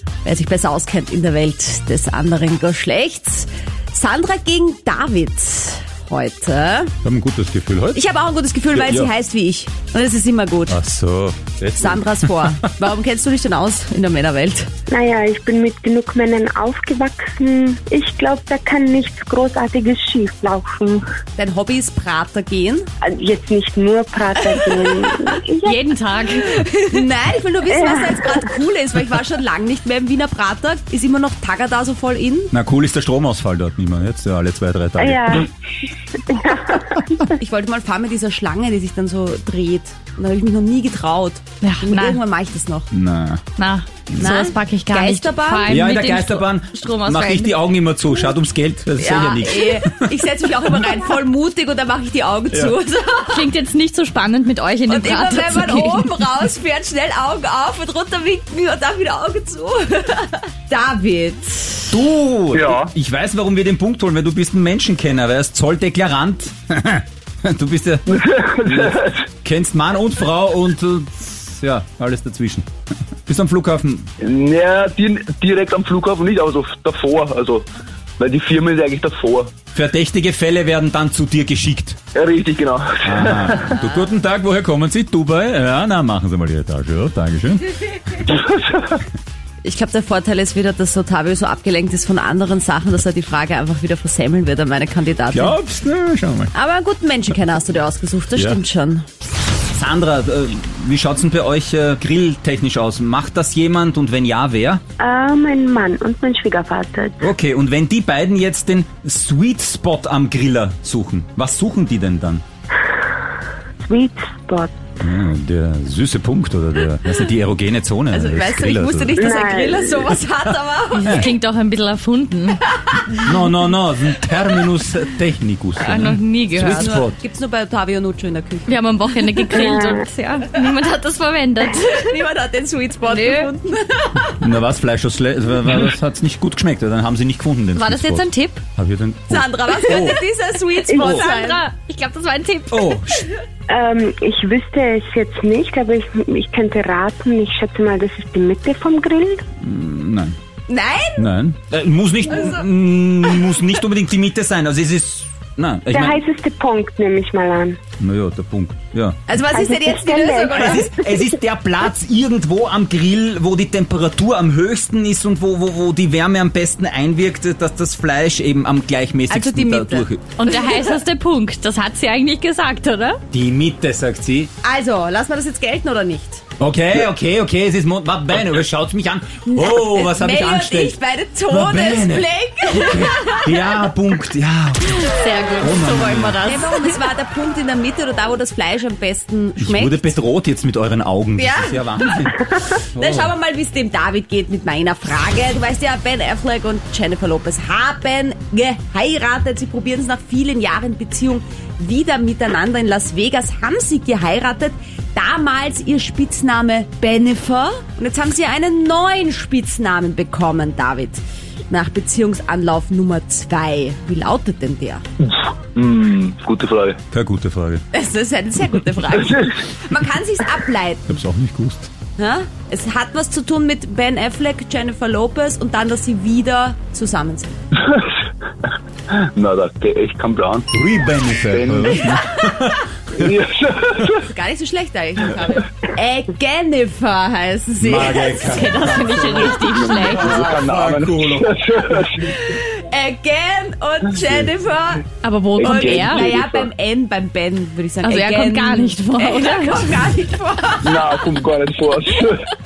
Wer sich besser auskennt in der Welt des anderen Geschlechts. Sandra gegen David heute. Ich habe ein gutes Gefühl heute. Ich habe auch ein gutes Gefühl, Ja, weil ja. Ah. sie heißt wie ich. Und es ist immer gut. Ach so. Jetzt Sandras vor. Warum kennst du dich denn aus in der Männerwelt? Naja, ich bin mit genug Männern aufgewachsen. Ich glaube, da kann nichts Großartiges schieflaufen. Dein Hobby ist Prater gehen. Also jetzt nicht nur Prater gehen. ja, Jeden Tag. Nein, ich will nur wissen, was da jetzt gerade cool ist, weil ich war schon lange nicht mehr im Wiener Prater. Ist immer noch Tagada so voll in. Na cool ist der Stromausfall dort nicht mehr. Jetzt ja, alle zwei, drei Tage. Ah, ja. Ich wollte mal fahren mit dieser Schlange, die sich dann so dreht. Und da habe ich mich noch nie getraut. Ja, Und nein. irgendwann mache ich das noch. Na. Na, sowas packe ich gar nicht. Geisterbahn? Vor allem Ja, in mit der den Geisterbahn Stro- Stromausfällen. mache ich die Augen immer zu. Schaut ums Geld. Das ist ja, ja nichts. eh. ich setze mich auch immer rein, voll mutig und dann mache ich die Augen zu. Und Klingt jetzt nicht so spannend, mit euch in den immer Prater wenn zu man gehen. oben rausfährt, schnell Augen auf und runter winken und dann wieder Augen zu. David. Du! Ja. Ich, ich weiß, warum wir den Punkt holen, weil du bist ein Menschenkenner, weil er ist Zolldeklarant. du bist ja. kennst Mann und Frau und äh, ja, alles dazwischen. Bist am Flughafen. Naja, di- direkt am Flughafen nicht, aber so davor, also, weil die Firma ist eigentlich davor. Verdächtige Fälle werden dann zu dir geschickt. Ja, richtig, genau. Du, guten Tag, woher kommen Sie? Dubai? Ja, na, machen Sie mal Ihre Tasche, ja, Dankeschön. Ich glaube, der Vorteil ist wieder, dass Otavio so abgelenkt ist von anderen Sachen, dass er die Frage einfach wieder versemmeln wird an meine Kandidatin. Glaubst du? Na, Schauen wir mal. Aber einen guten Menschenkenner hast du dir ausgesucht, das Ja. stimmt schon. Sandra, äh, wie schaut's denn bei euch äh, grilltechnisch aus? Macht das jemand und wenn ja, wer? Äh, mein Mann und mein Schwiegervater. Okay, und wenn die beiden jetzt den Sweet Spot am Griller suchen, was suchen die denn dann? Sweet Spot. der süße Punkt oder der, weiß nicht, die erogene Zone. Also, weißt du, ich wusste nicht, dass ein Nein. Griller sowas hat, aber Das klingt auch ein bisschen erfunden. No, no, no, das ist ein Terminus technicus. ne? Hab Ah, noch nie gehört. Sweet Spot. Also gibt's nur bei Otavio Nuccio in der Küche. Wir haben am Wochenende gegrillt und ja, niemand hat das verwendet. Niemand hat den Sweet Spot Nö. gefunden. Na was, Fleisch aus Fle- war- war- das hat's nicht gut geschmeckt, oder? dann haben sie nicht gefunden den War das Sweet jetzt Spot. ein Tipp? Hab ich den Sandra, was könnte dieser Sweet Spot sein? Sandra, ich glaube, das war ein Tipp. Oh, Ähm, ich wüsste es jetzt nicht, aber ich, ich könnte raten. Ich schätze mal, das ist die Mitte vom Grill. nein. Nein? Nein. Äh, muss, nicht, Also- m- muss nicht unbedingt die Mitte sein. Also es ist. Nein, ich Der meine. heißeste Punkt, nehme ich mal an. Naja, der Punkt. Ja. Also was ist denn jetzt die der Lösung? Lösung? Oder? Es ist, es ist der Platz irgendwo am Grill, wo die Temperatur am höchsten ist und wo, wo, wo die Wärme am besten einwirkt, dass das Fleisch eben am gleichmäßigsten Also die Mitte. dadurch. Und der heißeste Punkt, das hat sie eigentlich gesagt, oder? Die Mitte, sagt sie. Also, lassen wir das jetzt gelten oder nicht? Okay, okay, okay, es ist Mond. Warte, Beine, aber schaut mich an. Oh, was habe ich May angestellt? und ich beide Na, Bene. Todesblick. Ja, Punkt, ja. Sehr Oh gut, so wollen wir das. Nee, warum? Es war der Punkt in der Mitte oder da, wo das Fleisch am besten Ich wurde schmeckt. bedroht jetzt mit euren Augen. Das Ja. ist ja Wahnsinn. Dann schauen wir mal, wie es dem David geht mit meiner Frage. Du weißt ja, Ben Affleck und Jennifer Lopez haben geheiratet. Sie probieren es nach vielen Jahren Beziehung wieder miteinander. In Las Vegas haben sie geheiratet. Damals ihr Spitzname Bennifer. Und jetzt haben sie einen neuen Spitznamen bekommen, David. Nach Beziehungsanlauf Nummer zwei. Wie lautet denn der? Hm, gute Frage. Keine gute Frage. Das ist eine sehr gute Frage. Man kann sich's ableiten. Ich hab's auch nicht gewusst. Ja? Ne? Es hat was zu tun mit Ben Affleck, Jennifer Lopez und dann, dass sie wieder zusammen sind. Na, da hab ich echt keinen Plan. Rebenefeld. Ja. Gar nicht so schlecht eigentlich. Fabian. Äh, Jennifer heißen sie. Das finde ich richtig schlecht. Keine Ahnung. Äh, Gen und Jennifer. Aber wo Und kommt er? er? Naja, beim N, beim Ben würde ich sagen. Also er Again. kommt gar nicht vor, Äh, Er oder? kommt gar nicht vor. Na, kommt gar nicht vor.